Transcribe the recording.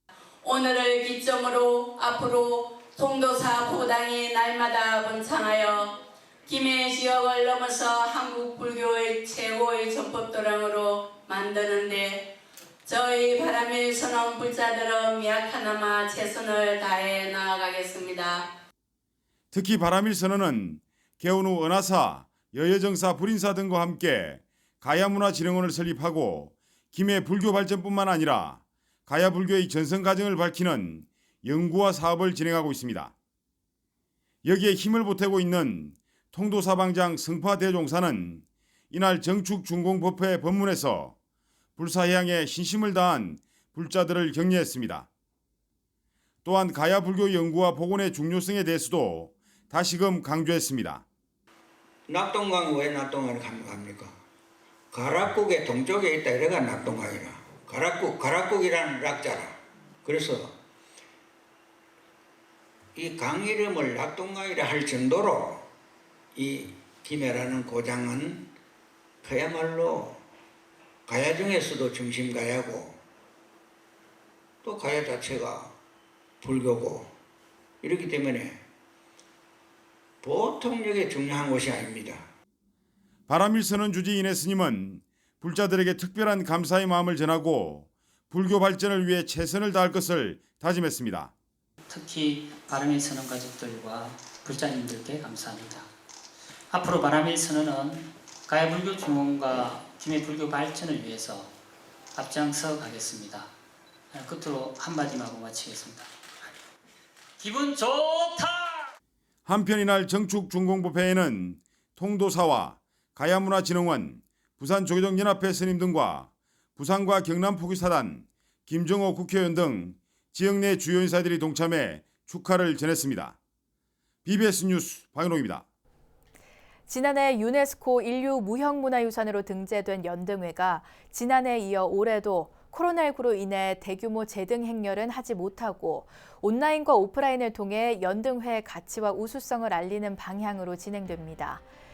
오늘을 기점으로 앞으로 통도사 보당이 날마다 번창하여 김해 지역을 넘어서 한국 불교의 최고의 전법도량으로 만드는데 저희 바람일 선원 불자들은 미약하나마 최선을 다해 나아가겠습니다. 특히 바람일 선언은 후 은하사, 여여정사, 불인사 등과 함께 가야문화진흥원을 설립하고 김해 불교 발전뿐만 아니라 가야 불교의 전성 과정을 밝히는 연구와 사업을 진행하고 있습니다. 여기에 힘을 보태고 있는 통도사방장 성파대종사는 이날 정축 중공법회 법문에서 불사해양에 신심을 다한 불자들을 격려했습니다. 또한 가야 불교 연구와 복원의 중요성에 대해서도 다시금 강조했습니다. 낙동강 왜 낙동강을 갑니까? 가락국의 동쪽에 있다 이래가 낙동강이라. 가락국, 가락국이라는 낙자라. 그래서 이 강 이름을 낙동강이라 할 정도로 이 김해라는 고장은 그야말로 가야 중에서도 중심가야고 또 가야 자체가 불교고 이렇기 때문에 보통 이게 중요한 것이 아닙니다. 바람일선언 주지 이내 스님은 불자들에게 특별한 감사의 마음을 전하고 불교 발전을 위해 최선을 다할 것을 다짐했습니다. 특히 바람일 선언 가족들과 불자님들께 감사합니다. 앞으로 바람일 선언은 가야 불교 중흥과 김해 불교 발전을 위해서 앞장서 가겠습니다. 끝으로 한마디만 하고 마치겠습니다. 기분 좋다! 한편 이날 정축 중공부회에는 통도사와 가야문화진흥원, 부산조계종연합회 스님 등과 부산과 경남 포기사단, 김정호 국회의원 등 지역 내 주요 인사들이 동참해 축하를 전했습니다. BBS 뉴스 박윤옥입니다. 지난해 유네스코 인류 무형문화유산으로 등재된 연등회가 지난해에 이어 올해도 코로나19로 인해 대규모 재등 행렬은 하지 못하고 온라인과 오프라인을 통해 연등회의 가치와 우수성을 알리는 방향으로 진행됩니다.